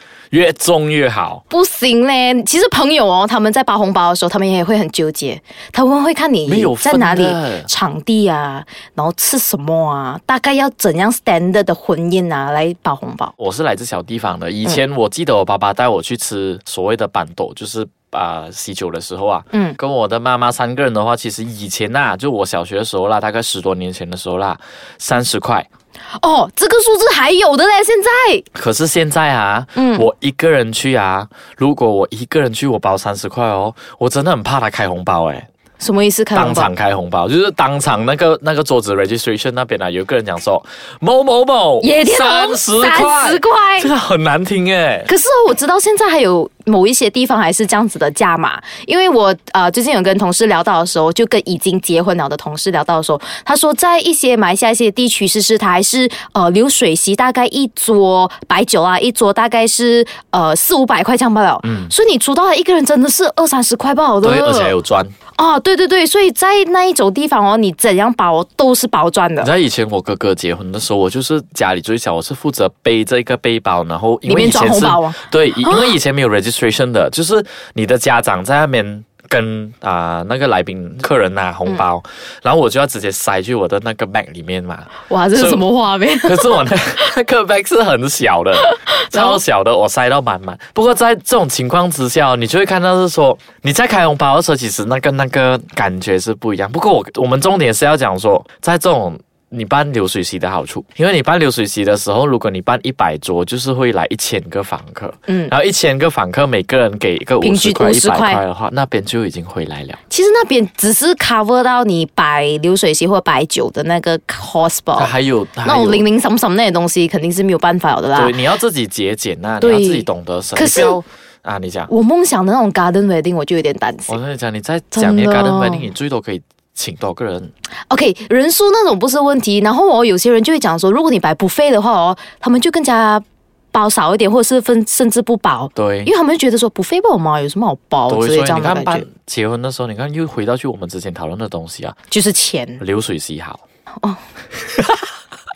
越重越好。不行嘞！其实朋友哦，他们在包红包的时候，他们也会很纠结，他们会看没你有分的在哪里、场地啊，然后吃什么啊，大概要怎样 standard 的婚宴啊来包红包。我是来自小地方的，以前我记得我爸爸带我去吃所谓的板豆，就是。啊、喜酒的时候啊，嗯跟我的妈妈三个人的话，其实以前呐、就我小学的时候啦，大概十多年前的时候啦，三十块。哦，这个数字还有的嘞，现在可是现在啊，嗯我一个人去啊，如果我一个人去，我包三十块哦，我真的很怕他开红包诶、什么意思？看当红包场开红包，就是当场那个那个桌子 registration 那边啊，有一个人讲说某某某野天三红十块30，块这个很难听欸诶、可是哦，我知道现在还有某一些地方还是这样子的价码，因为我呃最近有跟同事聊到的时候，就跟已经结婚了的同事聊到的时候，他说在一些马来西亚一些地区，是是他还是呃流水席，大概一桌白酒啊，一桌大概是呃四五百块这样罢了。嗯，所以你出到来一个人真的是二三十块罢了的。对，而且还有砖。哦，对对对，所以在那一种地方哦，你怎样包都是包赚你的知。道以前我哥哥结婚的时候，我就是家里最小，我是负责背这个背包，然后因里为以面装前红是包啊 对，以因为以前没有 registration 的，就是你的家长在那边。跟啊、那个来宾客人拿红包，嗯然后我就要直接塞去我的那个 bag 里面嘛。哇，这所是以什么画面？可是我那那 个 bag 是很小的，然后超小的，我塞到满满。不过在这种情况之下，你就会看到是说你在开红包的时候，其实那个那个感觉是不一样。不过我我们重点是要讲说，在这种。你办流水席的好处，因为你办流水席的时候，如果你办一百桌，就是会来一千个访客，嗯然后一千个访客每个人给一个平五十均块、一50百块块的话，那边就已经回来了。其实那边只是 cover 到你摆流水席或摆酒的那个 cost 它吧，还有哦那种零零散散那些东西肯定是没有办法了的啦对，。你要自己节俭呐、你对要自己懂得省。可你不是要啊，你讲。我梦想的那种 garden wedding 我就有点担心我。跟你讲，你在真讲你的的 garden wedding，你最多可以请多个人， OK，人数那种不是问题，然后哦，有些人就会讲说，如果你摆 buffet 的话哦，他们就更加包少一点，或者是分甚至不包，对因为他们就觉得说不费吧嘛，有什么好包对，之类所哦这以样你的看感办觉，结婚的时候，你看又回到去我们之前讨论的东西啊，就是钱。流水席好。哦